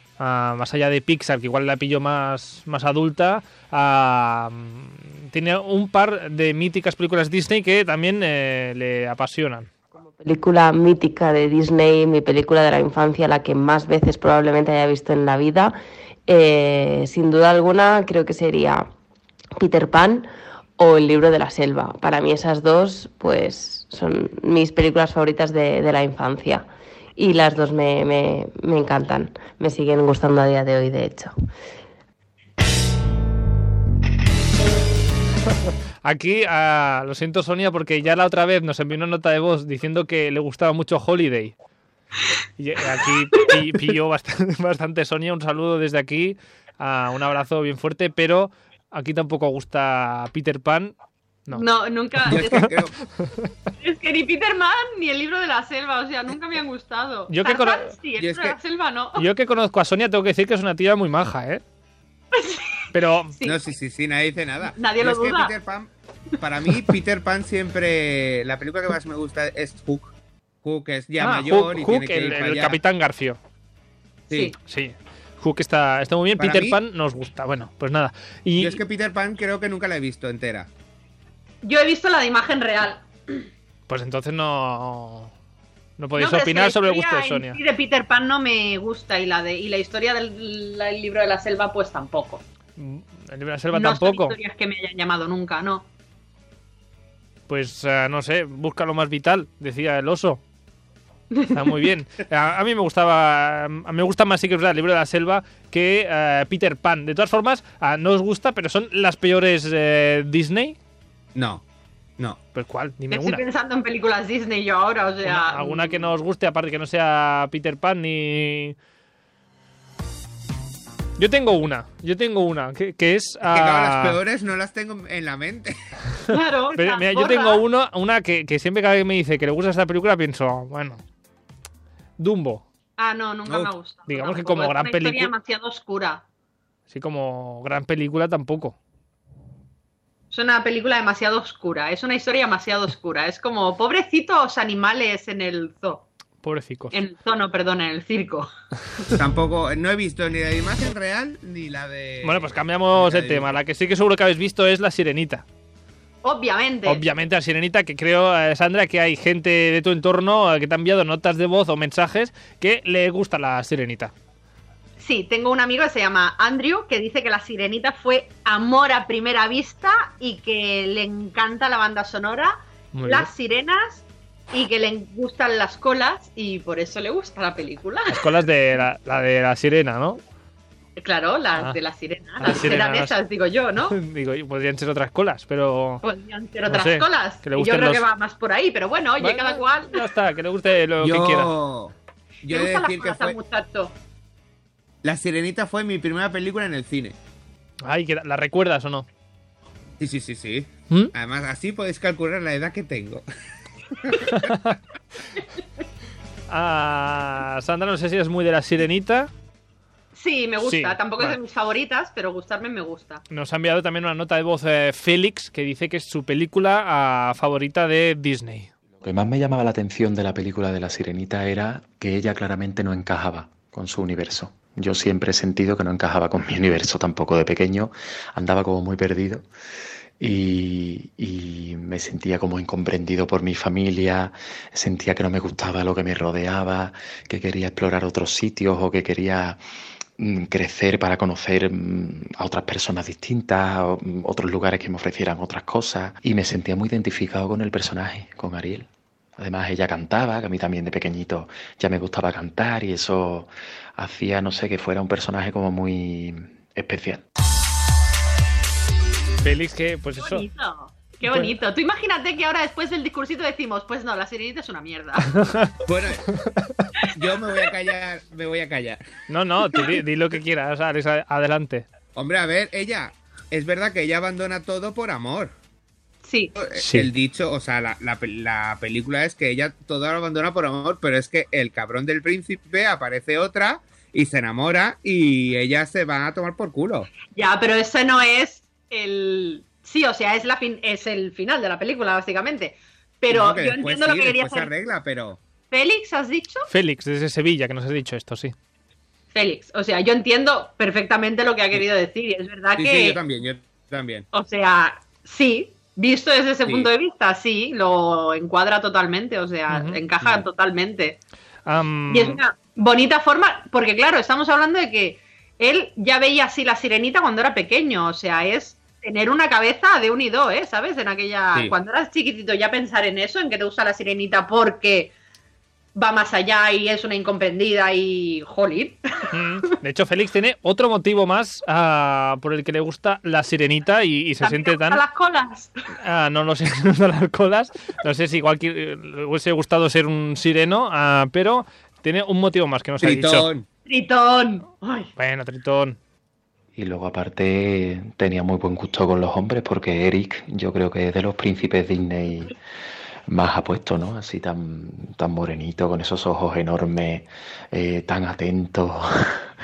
ah, más allá de Pixar, que igual la pillo más, más adulta. ah, mm, tiene un par de míticas películas Disney que también eh, le apasionan. película mítica de Disney, mi película de la infancia, la que más veces probablemente haya visto en la vida. Eh, sin duda alguna, creo que sería Peter Pan o El libro de la selva. Para mí esas dos, pues, son mis películas favoritas de, de la infancia. Y las dos me, me- me encantan. Me siguen gustando a día de hoy, de hecho. Aquí, ah, lo siento Sonia, porque ya la otra vez nos envió una nota de voz diciendo que le gustaba mucho Holiday. Y eh, aquí pi- pilló bastante, bastante Sonia, un saludo desde aquí, ah, un abrazo bien fuerte, pero aquí tampoco gusta Peter Pan. No. No, nunca. Yo Es es que que, creo- ni Peter Man ni el libro de la selva, o sea, nunca me han gustado. Yo que Tarzán cono- sí, el yo es libro de la que- selva no. Yo que conozco a Sonia tengo que decir que es una tía muy maja, ¿eh? Pero Sí. No, sí, sí, sí, nadie dice nada. Nadie Yo lo es que duda. Peter Pan- para mí, Peter Pan siempre. La película que más me gusta es Hook. Hook es ya Ah, mayor Hook, y Hook, tiene que el, ir para el allá. capitán Garfio. Sí. Sí. Sí. Hook está, está muy bien. Para Peter mí- Pan nos gusta. Bueno, pues nada. Y Yo es que Peter Pan creo que nunca la he visto entera. Yo he visto la de imagen real. pues entonces no. No No, podéis pero es que opinar la sobre el gusto de historia en Sonia. sí de Peter Pan no me gusta y la de y la historia del la- el libro de la selva pues tampoco. Mm, El libro de la selva no tampoco. son historias que me hayan llamado nunca, no. Pues ah, no sé, busca lo más vital, decía el oso. Está muy bien. A, a mí me gustaba. a- Me gusta más, sí que es verdad, el libro de la selva que eh, Peter Pan. De todas formas, ah, no os gusta, pero son las peores eh, Disney. No, no. Pues cuál, dime Estoy una. pensando en películas Disney yo ahora, o sea. mm. Una- alguna que no os guste, aparte que no sea Peter Pan ni. Yo tengo una, yo tengo una, que, que es. Que claro, ah, las peores no las tengo en la mente. Claro, pero, las mira, yo gordas. tengo una, una que, que siempre cada vez que me dice que le gusta esta película pienso, "Ah, bueno. Dumbo, Ah, no, nunca No, me ha gustado. digamos que tampoco. como Es gran una historia pelicu- demasiado oscura. así como gran película tampoco. Es una película demasiado oscura, es una historia demasiado oscura. Es como pobrecitos animales en el zoo. Pobrecicos. En el zoo, no, perdón, en el circo. Tampoco, no he visto ni la imagen real ni la de. Bueno, pues cambiamos ni la de de- tema. La que sí que seguro que habéis visto es La Sirenita. Obviamente. Obviamente, la sirenita, que creo, eh, Sandra, que hay gente de tu entorno eh, que te ha enviado notas de voz o mensajes que le gusta la sirenita. Sí, tengo un amigo que se llama Andrew que dice que La Sirenita fue amor a primera vista y que le encanta la banda sonora, Muy las bien. sirenas y que le gustan las colas y por eso le gusta la película. Las colas de la, la de la sirena, ¿no? Claro, las Ah, de las sirenas, las las sirenas. sirenas esas, digo yo, ¿no? Pues Digo, y podrían ser otras colas, pero. Podrían ser No otras sé, colas. que le Yo gusten creo que los- va más por ahí, pero bueno, oye, Bueno, cada cual. Ya está, que le guste lo que quiera. Yo. Yo he le de gusta las decir que colas fue. al muchacho. La Sirenita fue mi primera película en el cine. Ay, que la, ¿la recuerdas o no? Sí, sí, sí, sí. ¿Mm? Además, así podéis calcular la edad que tengo. Ah, Sandra, no sé si es muy de la sirenita. Sí, me gusta. Sí, Tampoco es vale. de mis favoritas, pero gustarme me gusta. Nos ha enviado también una nota de voz eh, Félix que dice que es su película ah, favorita de Disney. Lo que más me llamaba la atención de la película de la Sirenita era que ella claramente no encajaba con su universo. Yo siempre he sentido que no encajaba con mi universo tampoco de pequeño, andaba como muy perdido y, y me sentía como incomprendido por mi familia, sentía que no me gustaba lo que me rodeaba, que quería explorar otros sitios o que quería mm, crecer para conocer mm, a otras personas distintas, o, mm, otros lugares que me ofrecieran otras cosas. Y me sentía muy identificado con el personaje, con Ariel. Además, ella cantaba, que a mí también de pequeñito ya me gustaba cantar y eso hacía, no sé, que fuera un personaje como muy especial. Félix que, pues Qué eso, bonito. Qué Bueno. bonito. Tú imagínate que ahora después del discursito decimos, pues no, la sirenita es una mierda. Bueno, yo me voy a callar, me voy a callar. No, no, tú di, di lo que quieras, Alex, a- adelante. Hombre, a ver, ella, es verdad que ella abandona todo por amor. Sí, Sí. El dicho, o sea, la, la pe- la película es que ella todo lo abandona por amor, pero es que el cabrón del príncipe aparece otra y se enamora y ella se va a tomar por culo. ya, pero ese no es el. Sí, o sea, es, la fin- es el final de la película, básicamente. Pero No, que yo después entiendo lo sí, que quería después se hacer. arregla, pero Félix, ¿has dicho? Félix, desde Sevilla, que nos has dicho esto, sí. Félix. O sea, yo entiendo perfectamente lo que ha querido decir. Y es verdad sí, que. sí, yo también, yo también. O sea, sí, visto desde ese Sí. punto de vista, sí, lo encuadra totalmente, o sea, Ujú. encaja Ujú. totalmente. Am, Y es una bonita forma, porque claro, estamos hablando de que él ya veía así la sirenita cuando era pequeño, o sea, es tener una cabeza de un y dos, ¿eh? ¿Sabes? En aquella... Sí. Cuando eras chiquitito ya pensar en eso, en que te gusta la sirenita porque va más allá y es una incomprendida y jolín. Mm. De hecho, Félix tiene otro motivo más ah, por el que le gusta la sirenita y, y se También siente hasta tan... las colas. Ah, no lo sé, no sé las colas. No sé si igual que, eh, le hubiese gustado ser un sireno, ah, pero tiene un motivo más que nos ha dicho. Tritón. Tritón. Ay, Bueno, Tritón. Y luego aparte tenía muy buen gusto con los hombres porque Eric yo creo que es de los príncipes Disney más apuesto, ¿no? Así tan, tan morenito, con esos ojos enormes, eh, tan atento.